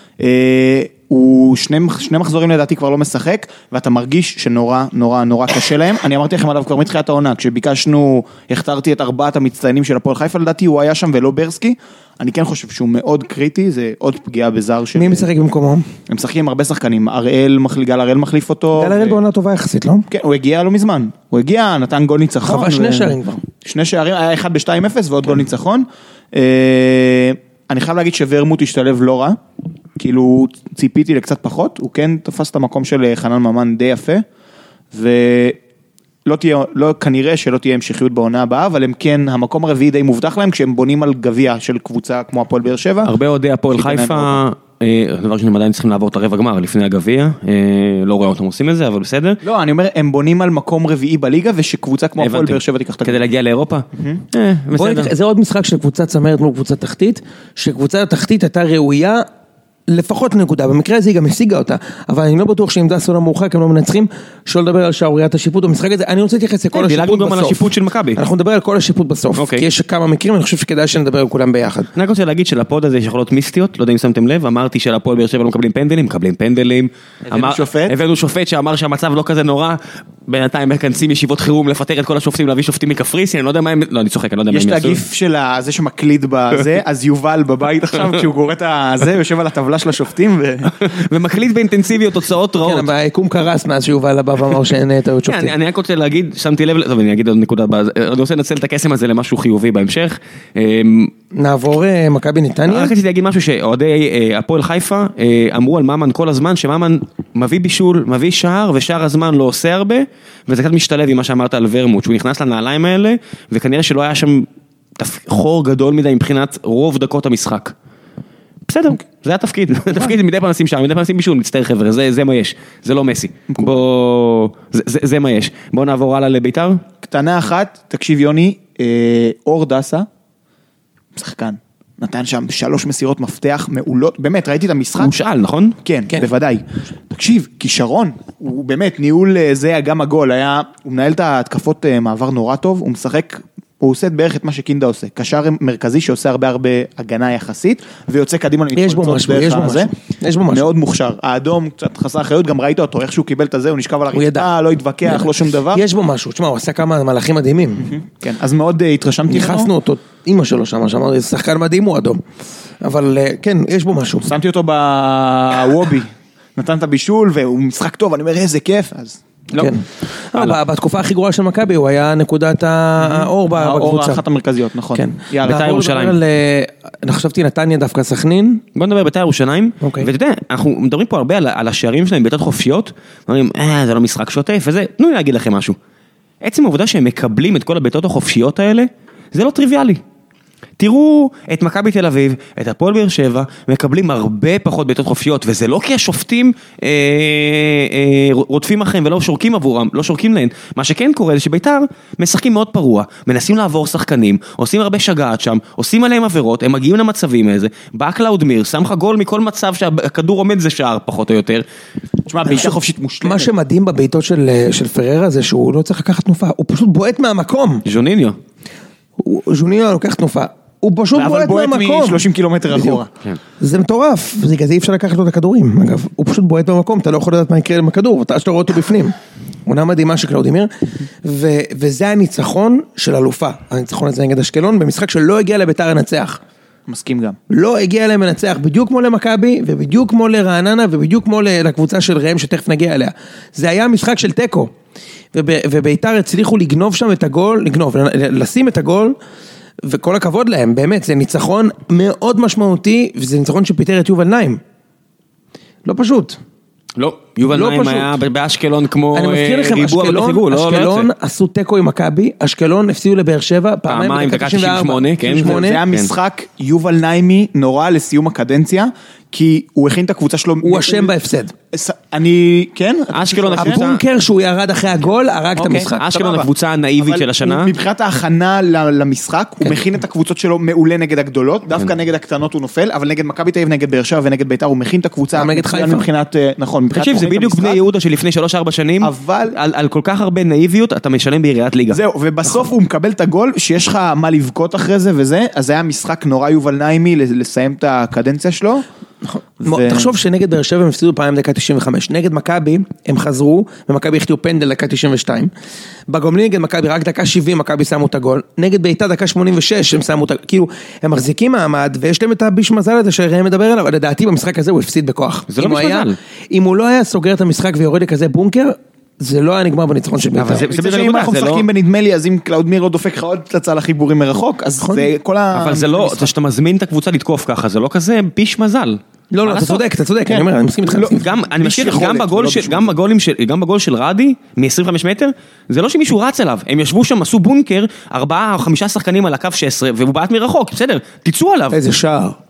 אה, הוא שני, מח- שני מחזורים לדעתי כבר לא משחק, ואתה מרגיש שנורא נורא נורא קשה להם. אני אמרתי לכם עליו כבר מתחילת העונה, כשביקשנו, הכתרתי את ארבעת המצטיינים של הפועל חיפה, לדעתי הוא היה שם ולא ברסקי. אני כן חושב שהוא מאוד קריטי, זה עוד פגיעה בזר ש... מי משחק במקומו? הם משחקים עם הרבה שחקנים, הראל, מחליף- גל הראל מחליף אותו. אוקיי. אה, גל הראל ו- בעונה טובה יחסית, לא? כן, הוא הגיע לא מזמן. הוא הגיע, נתן גול ניצחון. חבל שני שערים כבר. כן. שני שערים, היה אחד ב-2-0 ועוד גול ניצחון. אה, אני חייב להגיד שוורמוט השתלב לא רע. כאילו, ציפיתי לקצת פחות. הוא כן תפס את המקום של אה, חנן ממן די יפה. ולא תהיה, לא, כנראה שלא תהיה המשכיות בעונה הבאה, אבל הם כן, המקום הרביעי די מובטח להם כשהם בונים על גביע של קבוצה כמו הפועל באר שבע. הרבה אוהדי הפועל שייתן להם חיפה אה, דבר ראשון, הם עדיין צריכים לעבור את הרבע גמר לפני הגביע, אה, לא רואה אותם עושים את זה, אבל בסדר. לא, אני אומר, הם בונים על מקום רביעי בליגה, ושקבוצה כמו הפועל הבנתי. באר שבע כן, תיקח את כדי הגביע. להגיע לאירופה? אה, בוא בסדר. ניקח- זה עוד משחק של קבוצת צמרת מול קבוצת תחתית, שקבוצת התחתית הייתה ראויה לפחות נקודה, במקרה הזה היא גם השיגה אותה, אבל אני לא בטוח שאם זה הסולם מורחק הם לא מנצחים, שלא לדבר על שערוריית השיפוט במשחק הזה, אני רוצה להתייחס לכל כן, השיפוט דילגנו בסוף. גם על השיפוט של מכבי. אנחנו נדבר על כל השיפוט בסוף, אוקיי. כי יש כמה מקרים, אני חושב שכדאי שנדבר על כולם ביחד. אני רק רוצה להגיד שלפוד הזה יש יכולות מיסטיות, לא יודע אם שמתם לב, אמרתי שלפועל באר שבע לא מקבלים פנדלים, מקבלים פנדלים. אמר- שופט? הבאנו שופט שאמר שהמצב לא כזה נורא, בינתיים מכנסים ישיבות חירום לפטר את כל השופטים, להביא שופטים מקפריסין, אני לא יודע מה הם, לא, אני צוחק, אני לא יודע מה יש הם את יעשו. הגיף של ה- זה שמקליד בזה, אז יובל בבית עכשיו, כשהוא קורא את הזה, יושב על הטבלה של השופטים, ו... ומקליט באינטנסיביות תוצאות כן, רעות. אבל היקום קרס מאז שיובל הבא ואמר שאין אה, טעות כן, שופטים. אני אני רק רוצה להגיד, שמתי לב, טוב אני אגיד עוד נקודה, בזה, אני רוצה לנצל את הקסם הזה למשהו חיובי בהמשך. אמ, נעבור אה, מכבי נתניה? רק רציתי להגיד משהו שאוהדי אה, הפועל חיפה אה, אמרו על ממן כל הזמן, שממן מביא בישול, מביא שער, ושאר הזמן לא עושה הרבה, וזה קצת משתלב עם מה שאמרת על ורמוט, שהוא נכנס לנעליים האלה, וכנראה שלא היה שם תפ- חור גדול מדי מבחינת רוב דקות המשחק. בסדר, זה התפקיד, התפקיד מדי פעם לשים שער, מדי פעם לשים בישול, מצטער חבר'ה, זה זה מה יש, זה לא מסי, בוא, זה- זה זה מה יש. בואו נעבור הלאה לביתר. קטנה אחת, תקשיב יוני, אה, אור דסה, שחקן, נתן שם שלוש מסירות מפתח מעולות, באמת, ראיתי את המשחק. הוא שאל, נכון? כן, כן. כן, בוודאי. תקשיב, כישרון, הוא באמת, ניהול אה, זה, גם הגול היה, הוא מנהל את ההתקפות אה, מעבר נורא טוב, הוא משחק, הוא עושה בערך את מה שקינדה עושה, קשר מרכזי שעושה הרבה הרבה הגנה יחסית, ויוצא קדימה יש בו משהו, יש בו הזה. משהו, יש בו משהו. מאוד מוכשר. האדום קצת חסר אחריות, גם ראית אותו, איך שהוא קיבל את הזה, הוא נשכב על הוא ידע. הרצפה, לא התווכח, לא שום דבר. יש בו משהו, תשמע, הוא עשה כמה מהלכים מדהימים. כן, אז מאוד אה, התרשמתי ממנו. ניכסנו אותו, אימא שלו שם, שאמר לי, שחקן מדהים הוא אדום. אבל אה, כן, יש בו משהו. שמתי אותו בוובי, נתן את הבישול, והוא משחק טוב, אני אומר, איזה כיף, אז... לא. כן. אה, הלאה. ב- בתקופה הכי גרועה של מכבי הוא היה נקודת האור ב- האור בקבוצה. אחת המרכזיות, נכון. כן. יאללה, בית"ר נעבור ירושלים. לדבר על, אה, אני חשבתי נתניה דווקא סכנין. בוא נדבר בית"ר ירושלים, אוקיי. ואתה יודע, אנחנו מדברים פה הרבה על, על השערים שלהם בעיטות חופשיות, אומרים, אה, זה לא משחק שוטף וזה, תנו לי להגיד לכם משהו. עצם העובדה שהם מקבלים את כל הבעיטות החופשיות האלה, זה לא טריוויאלי. תראו את מכבי תל אביב, את הפועל באר שבע, מקבלים הרבה פחות בעיטות חופשיות, וזה לא כי השופטים אה, אה, רודפים אחריהם ולא שורקים עבורם, לא שורקים להן. מה שכן קורה זה שביתר משחקים מאוד פרוע, מנסים לעבור שחקנים, עושים הרבה שגעת שם, עושים עליהם עבירות, הם מגיעים למצבים האלה, בא קלאודמיר, שם לך גול מכל מצב שהכדור עומד זה שער פחות או יותר. תשמע, בעיטה חופשית מושלמת. מה שמדהים בבעיטות של, אה, של פררה זה שהוא לא צריך לקחת תנופה, הוא פשוט בועט מהמקום. ז'וניניו. הוא- ז'וניו לוקח תנופה, הוא פשוט אבל בועט בועט מהמקום. מ-30 קילומטר בדיוק. אחורה. זה מטורף, זה בגלל זה אי אפשר לקחת לו את הכדורים, אגב, הוא פשוט בועט במקום, אתה לא יכול לדעת מה יקרה עם הכדור, ואתה שאתה רואה אותו בפנים. עונה מדהימה של קלאודימיר, ו- וזה הניצחון של אלופה, הניצחון הזה נגד אשקלון, במשחק שלא הגיע לביתר לנצח. מסכים גם. לא הגיע להם לנצח, בדיוק כמו למכבי, ובדיוק כמו לרעננה, ובדיוק כמו ל- לקבוצה של ראם שתכף נגיע אליה. זה היה משחק של תיקו, וב, וביתר הצליחו לגנוב שם את הגול, לגנוב, ל- ל- לשים את הגול, וכל הכבוד להם, באמת, זה ניצחון מאוד משמעותי, וזה ניצחון שפיטר את יובל נעים. לא פשוט. לא, יובל לא נעים פשוט. היה באשקלון כמו אני מזכיר אה, לכם, ריבוע ולא חיבור, אשקלון, לא- לא אשקלון יוצא. עשו תיקו עם מכבי, אשקלון הפסידו לבאר שבע, פעמיים, פעמיים דקה בדקה 98, 98, כן, זה היה משחק יובל ניימי נורא לסיום הקדנציה, כי הוא הכין את הקבוצה שלו... הוא אשם בהפסד. ס- אני... כן? אשקלון אשם? הקבוצה- הבונקר שהוא ירד אחרי הגול, הרג את אוקיי, המשחק. אשקלון סבבה. הקבוצה הנאיבית אבל של השנה. כן. הוא- מבחינת ההכנה ל- למשחק, הוא מכין את הקבוצות שלו מעולה נגד הגדולות, דווקא נגד הקטנות הוא נופל, אבל נגד מכבי תל אביב, נגד באר שבע ונגד ביתר, הוא מכין את הקבוצה. גם נגד מצוין חיפה. מבחינת... אה, נכון, מבחינת... תקשיב, זה תוכנית בדיוק בני המשחק. יהודה שלפני 3-4 שנים, אבל- על, על כל כך הרבה נאיביות אתה משלם בעיריית ליגה. זהו, ובסוף הוא מקבל את הגול, שיש לך מה לבכות אחרי זה וזה, אז זה היה משחק נורא יובל נעימי לסיים את הקדנציה שלו. ו... ו- תחשוב שנגד באר שבע הם הפסידו פעם דקה 95, נגד מכבי הם חזרו ומכבי החטיאו פנדל דקה 92. בגומלין נגד מכבי רק דקה 70 מכבי שמו את הגול, נגד בעיטה דקה 86 הם שמו את הגול, כאילו הם מחזיקים מעמד ויש להם את הביש מזל הזה שראם מדבר עליו, אבל לדעתי במשחק הזה הוא הפסיד בכוח. זה לא אם הוא ביש היה- מזל. אם הוא לא היה סוגר את המשחק ויורד לכזה בונקר, זה לא היה נגמר בניצחון של בית"ר. זה- זה בדיוק בדיוק אם הנקודה, אנחנו זה לא- משחקים בנדמה לי, אז אם קלאודמיר לא דופק לך עוד פצצה לחיבורים מרחוק, אז זה כל ה... נכון. אבל זה לא, זה שאתה מזמין את הקבוצה לתקוף ככה, זה לא כזה ביש מזל. לא, מה לא, אתה לעשות? צודק, אתה צודק, אני אומר, אני מסכים איתך. אני לא, מסכים איתך. גם, אני ביש מכיר, יכולת, גם בגול לא של- ביש גם בגולים של- גם בגול של רדי, מ-25 מטר, זה לא שמישהו רץ אליו, הם ישבו שם, עשו בונקר, ארבעה או חמישה שחקנים על הקו 16, והוא בעט מרחוק, בסדר, תצאו עליו. איזה שער.